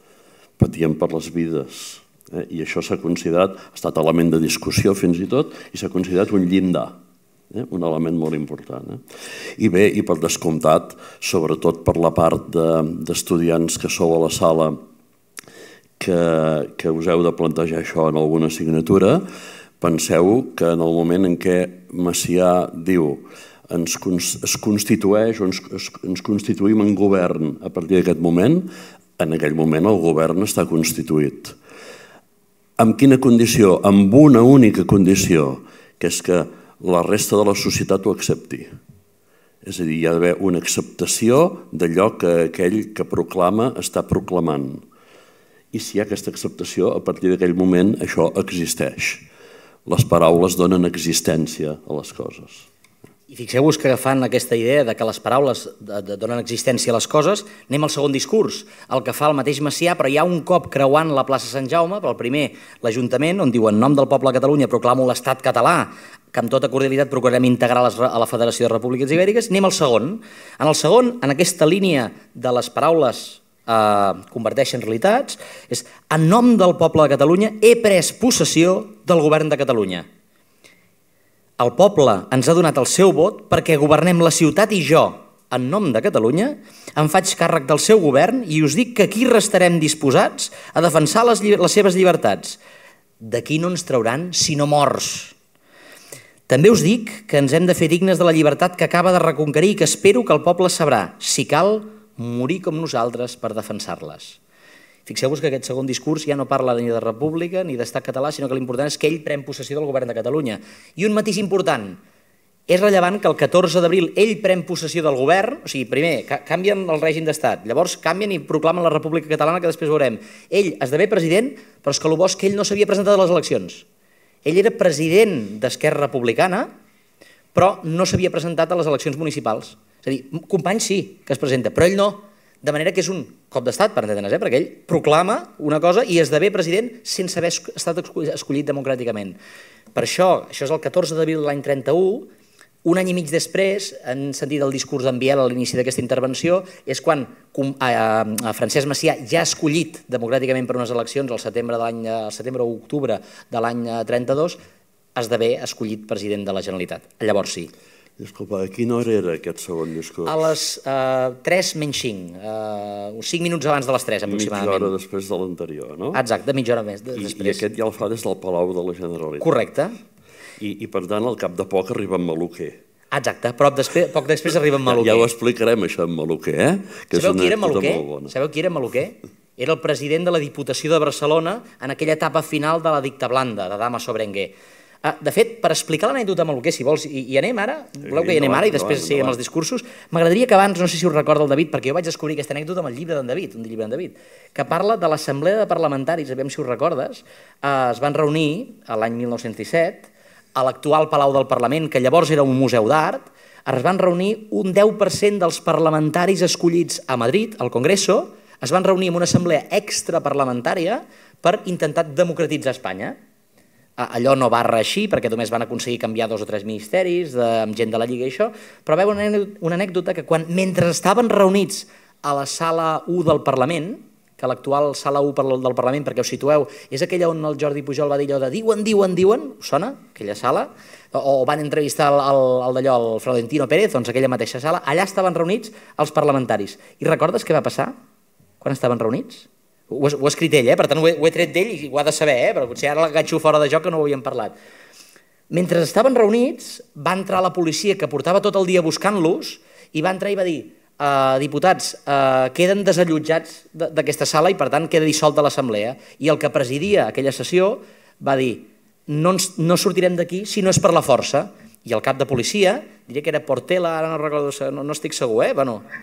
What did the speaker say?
patíem per les vides. Eh? I això s'ha considerat, ha estat element de discussió fins i tot, i s'ha considerat un llindar, eh? un element molt important. Eh? I bé, i per descomptat, sobretot per la part d'estudiants de, que sou a la sala que, que us heu de plantejar això en alguna assignatura, penseu que en el moment en què Macià diu ens, es constitueix o ens, ens constituïm en govern a partir d'aquest moment, en aquell moment el govern està constituït. Amb quina condició? Amb una única condició, que és que la resta de la societat ho accepti. És a dir, hi ha d'haver una acceptació d'allò que aquell que proclama està proclamant. I si hi ha aquesta acceptació, a partir d'aquell moment això existeix. Les paraules donen existència a les coses. I fixeu-vos que agafant aquesta idea de que les paraules donen existència a les coses, anem al segon discurs, el que fa el mateix Macià, però hi ha un cop creuant la plaça Sant Jaume, per el primer l'Ajuntament, on diu en nom del poble de Catalunya proclamo l'estat català, que amb tota cordialitat procurarem integrar a la Federació de Repúbliques Ibèriques, anem al segon. En el segon, en aquesta línia de les paraules eh, converteixen realitats, és en nom del poble de Catalunya he pres possessió del govern de Catalunya el poble ens ha donat el seu vot perquè governem la ciutat i jo, en nom de Catalunya, em faig càrrec del seu govern i us dic que aquí restarem disposats a defensar les, les seves llibertats. D'aquí no ens trauran sinó morts. També us dic que ens hem de fer dignes de la llibertat que acaba de reconquerir i que espero que el poble sabrà, si cal, morir com nosaltres per defensar-les. Fixeu-vos que aquest segon discurs ja no parla ni de república ni d'estat català, sinó que l'important és que ell pren possessió del govern de Catalunya. I un matís important, és rellevant que el 14 d'abril ell pren possessió del govern, o sigui, primer, canvien el règim d'estat, llavors canvien i proclamen la República Catalana, que després veurem. Ell esdevé president, però és que el bo és que ell no s'havia presentat a les eleccions. Ell era president d'Esquerra Republicana, però no s'havia presentat a les eleccions municipals. És a dir, Companys sí que es presenta, però ell no. De manera que és un cop d'estat, per entendre's, eh? perquè ell proclama una cosa i esdevé president sense haver estat escollit democràticament. Per això, això és el 14 d'abril de l'any 31, un any i mig després, en sentit el discurs d'en Biel a l'inici d'aquesta intervenció, és quan a Francesc Macià, ja escollit democràticament per unes eleccions al setembre, de al setembre o octubre de l'any 32, esdevé escollit president de la Generalitat. Llavors sí. Disculpa, a quina hora era aquest segon discurs? A les uh, eh, 3 menys 5, uh, uns 5 minuts abans de les 3 aproximadament. Mitja hora després de l'anterior, no? Exacte, mitja hora més de, I, després. I aquest ja el fa des del Palau de la Generalitat. Correcte. I, i per tant, al cap de poc arriba en Maluquer. Exacte, però després, poc després arriba en Maluquer. Ja, ja ho explicarem, això, en Maluquer, eh? Que Sabeu qui era Maluquer? Sabeu qui era Maluquer? Era el president de la Diputació de Barcelona en aquella etapa final de la dicta blanda, de Dama Sobrenguer. Ah, de fet, per explicar l'anècdota maluquer, si vols, i, i anem ara, voleu que hi anem ara i després seguim els discursos, m'agradaria que abans, no sé si us recorda el David, perquè jo vaig descobrir aquesta anècdota amb el llibre d'en David, un llibre d'en David, que parla de l'assemblea de parlamentaris, a veure si us recordes, eh, es van reunir l'any 1917 a l'actual Palau del Parlament, que llavors era un museu d'art, es van reunir un 10% dels parlamentaris escollits a Madrid, al Congreso, es van reunir en una assemblea extraparlamentària per intentar democratitzar Espanya allò no va reeixir perquè només van aconseguir canviar dos o tres ministeris de, amb gent de la Lliga i això, però veu una, una anècdota que quan, mentre estaven reunits a la sala 1 del Parlament, que l'actual sala 1 del Parlament, perquè us situeu, és aquella on el Jordi Pujol va dir allò de diuen, diuen, diuen, sona, aquella sala? O, o van entrevistar el, el, el d'allò, el Florentino Pérez, doncs aquella mateixa sala, allà estaven reunits els parlamentaris. I recordes què va passar quan estaven reunits? Ho, ho ha escrit ell, eh? per tant ho he, ho he tret d'ell i ho ha de saber, eh? però potser ara l'enganxo fora de joc que no ho havíem parlat. Mentre estaven reunits, va entrar la policia que portava tot el dia buscant-los i va entrar i va dir uh, diputats, uh, queden desallotjats d'aquesta sala i per tant queda dissolta l'assemblea. I el que presidia aquella sessió va dir no, ens, no sortirem d'aquí si no és per la força. I el cap de policia, diria que era Portela, ara no recordo, no, no estic segur, eh? Bueno,